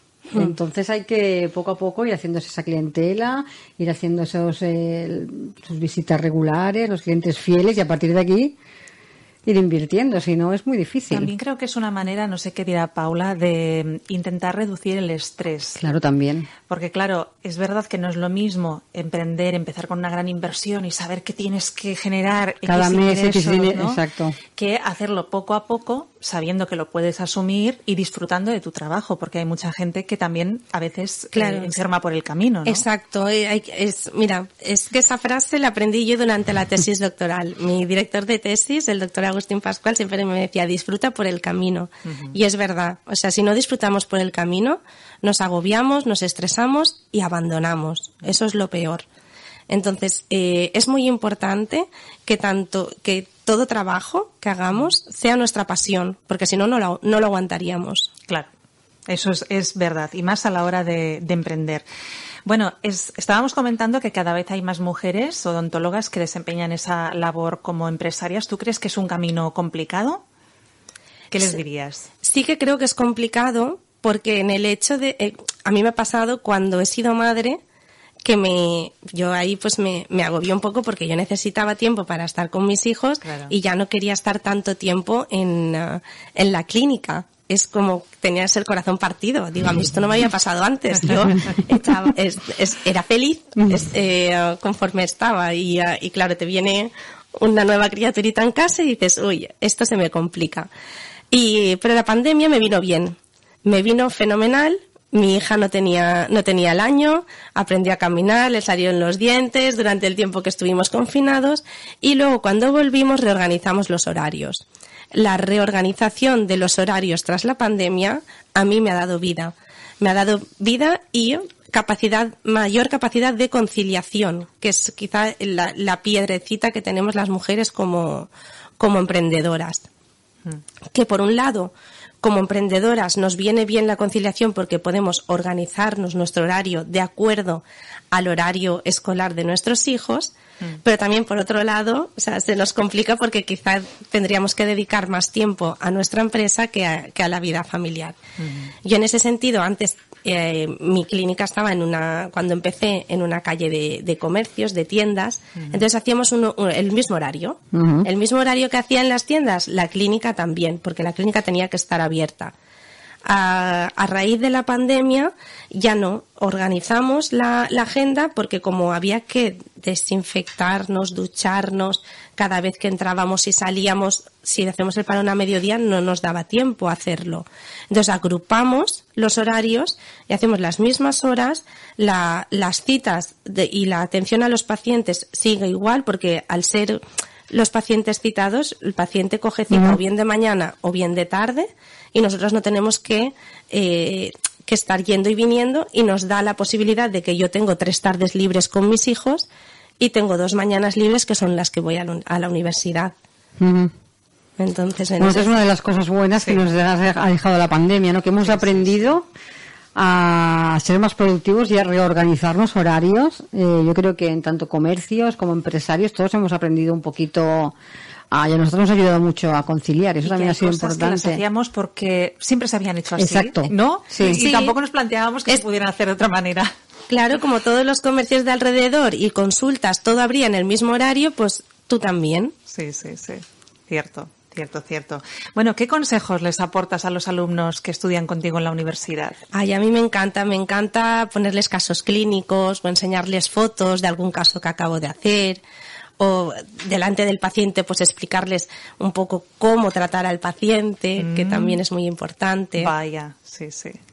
Entonces hay que poco a poco ir haciéndose esa clientela, ir haciendo esos eh, sus visitas regulares, los clientes fieles y a partir de aquí ir invirtiendo, si no es muy difícil. También creo que es una manera, no sé qué dirá Paula, de intentar reducir el estrés. Claro, también. Porque claro, es verdad que no es lo mismo emprender, empezar con una gran inversión y saber que tienes que generar Cada X mes, X ingresos, dinero, ¿no? exacto. que hacerlo poco a poco, sabiendo que lo puedes asumir y disfrutando de tu trabajo, porque hay mucha gente que también a veces eh, Claro. enferma por el camino, ¿no? Exacto. eh, es, mira, es que esa frase la aprendí yo durante la tesis doctoral. Mi director de tesis, el doctor Agustín Pascual, siempre me decía, disfruta por el camino. Y es verdad. O sea, si no disfrutamos por el camino, nos agobiamos, nos estresamos y abandonamos. Eso es lo peor. Entonces, eh, es muy importante que tanto, que todo trabajo que hagamos sea nuestra pasión, porque si no, no lo, no lo aguantaríamos. Claro, eso es, es verdad, y más a la hora de, de emprender. Bueno, es- estábamos comentando que cada vez hay más mujeres odontólogas que desempeñan esa labor como empresarias. ¿Tú crees que es un camino complicado? ¿Qué les Sí. dirías? Sí que creo que es complicado porque en el hecho de, eh, a mí me ha pasado cuando he sido madre que me, yo ahí pues me, me agobié un poco porque yo necesitaba tiempo para estar con mis hijos Claro. y ya no quería estar tanto tiempo en, ah, en la clínica. Es como tenías el corazón partido. Digo, a mí esto no me había pasado antes. Yo estaba- es- es- era feliz es- eh, conforme estaba y, ah, y claro, te viene una nueva criaturita en casa y dices, uy, esto se me complica. Y, pero la pandemia me vino bien. Me vino fenomenal. Mi hija no tenía, no tenía el año, aprendí a caminar, le salieron los dientes durante el tiempo que estuvimos confinados y luego cuando volvimos reorganizamos los horarios. La reorganización de los horarios tras la pandemia a mí me ha dado vida. Me ha dado vida y capacidad, mayor capacidad de conciliación, que es quizá la, la piedrecita que tenemos las mujeres como, como emprendedoras que por un lado, como emprendedoras nos viene bien la conciliación porque podemos organizarnos nuestro horario de acuerdo al horario escolar de nuestros hijos, mm. pero también por otro lado, o sea, se nos complica porque quizás tendríamos que dedicar más tiempo a nuestra empresa que a, la vida familiar. Mm. Yo en ese sentido, antes eh, mi clínica estaba en una, cuando empecé en una calle de, comercios, de tiendas, entonces hacíamos el mismo horario. El mismo horario que hacía en las tiendas, la clínica también, porque la clínica tenía que estar abierta. A, raíz de la pandemia ya no organizamos la, agenda porque como había que desinfectarnos, ducharnos cada vez que entrábamos y salíamos, si hacemos el parón a mediodía no nos daba tiempo a hacerlo. Entonces agrupamos los horarios y hacemos las mismas horas, las citas y la atención a los pacientes sigue igual porque al ser los pacientes citados, el paciente coge cita o bien de mañana o bien de tarde y nosotros no tenemos que, eh, que estar yendo y viniendo y nos da la posibilidad de que yo tengo tres tardes libres con mis hijos y tengo dos mañanas libres que son las que voy a, la universidad. Entonces, bueno, es una de las cosas buenas que nos ha dejado la pandemia, ¿no? Que hemos aprendido a ser más productivos y a reorganizarnos horarios. Eh, yo creo que en tanto comercios como empresarios todos hemos aprendido un poquito a, y a nosotros nos ha ayudado mucho a conciliar. Eso también ha sido importante. Que hacíamos porque siempre se habían hecho así. Exacto. ¿No? Sí. Y tampoco nos planteábamos que se pudieran hacer de otra manera. Claro, como todos los comercios de alrededor y consultas, todo habría en el mismo horario, pues tú también. Sí, sí, sí. Cierto. Cierto, cierto. Bueno, ¿qué consejos les aportas a los alumnos que estudian contigo en la universidad? Ay, a mí me encanta, me encanta ponerles casos clínicos o enseñarles fotos de algún caso que acabo de hacer o delante del paciente pues explicarles un poco cómo tratar al paciente, que mm. también es muy importante. Vaya, sí, sí.